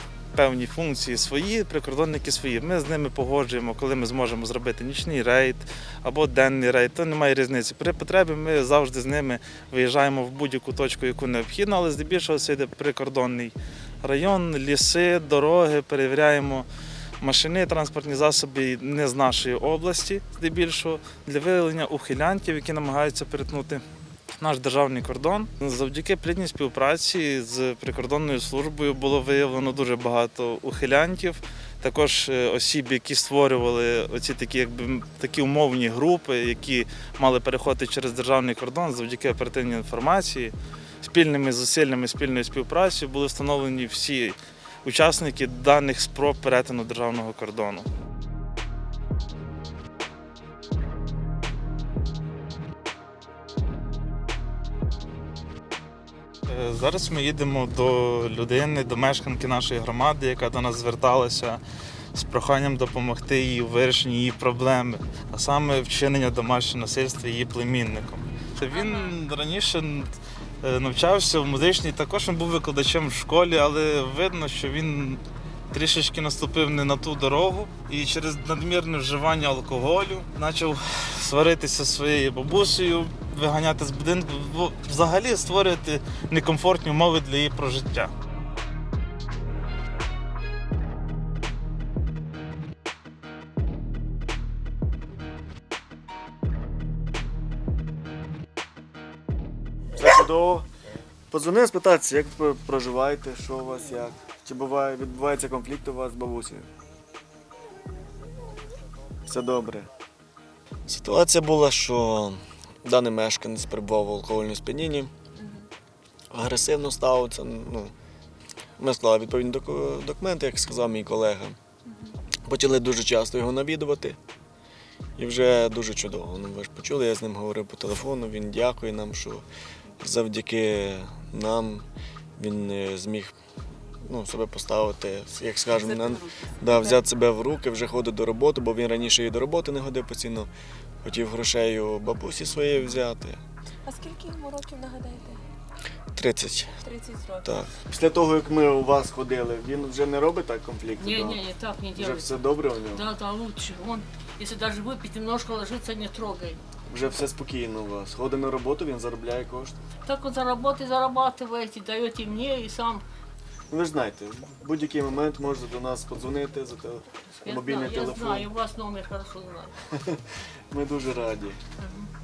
певні функції свої, прикордонники свої. Ми з ними погоджуємо, коли ми зможемо зробити нічний рейд або денний рейд, то немає різниці. При потребі ми завжди з ними виїжджаємо в будь-яку точку, яку необхідно, але здебільшого це йде прикордонний район, ліси, дороги, перевіряємо. Машини, транспортні засоби не з нашої області, здебільшого, для виявлення ухилянтів, які намагаються перетнути наш державний кордон. Завдяки плідній співпраці з прикордонною службою було виявлено дуже багато ухилянтів. Також е, осіб, які створювали оці такі, якби такі умовні групи, які мали переходити через державний кордон завдяки оперативній інформації, спільними зусиллями, спільною співпрацею були встановлені всі учасники даних спроб перетину державного кордону. Зараз ми їдемо до людини, до мешканки нашої громади, яка до нас зверталася з проханням допомогти їй у вирішенні її проблеми, а саме вчинення домашнього насильства її племінником. Це він раніше е, навчався в музичній, також він був викладачем в школі, але видно, що він трішечки наступив не на ту дорогу і через надмірне вживання алкоголю почав сваритися зі своєю бабусею, виганяти з будинку, взагалі створювати некомфортні умови для її прожиття. Все чудово. Подзвонив спитатися, як ви проживаєте, що у вас як. Чи буває, відбувається конфлікт у вас з бабусею? Все добре. Ситуація була, що даний мешканець перебував в алкогольному сп'янінні, агресивно ставився. Ну, ми склали відповідні документи, як сказав мій колега. Почали дуже часто його навідувати. І вже дуже чудово. Ну, ви ж почули, я з ним говорив по телефону, він дякує нам, що завдяки нам він е, зміг ну, себе поставити, як скажемо, на, да, взяти себе в руки, вже ходить до роботи, бо він раніше і до роботи не ходив постійно. Хотів грошей у бабусі своєї взяти. А скільки йому років нагадаєте? 30. 30 років. Так. Після того, як ми у вас ходили, він вже не робить так конфлікту? Не, не, не так не Вже делает. все добре у нього? Да, да, лучше. Он, если даже выпить, немножко ложится, не трогай. вже все спокійно у вас. Ходить на роботу, він заробляє кошти. Так он заработай, зарабатываете, даете мне и сам. Ви ж знаєте, в будь-який момент можете до нас подзвонити за те- Я мобільний знаю, я телефон. знаю, у вас номер хорошо знаю. Ми дуже раді.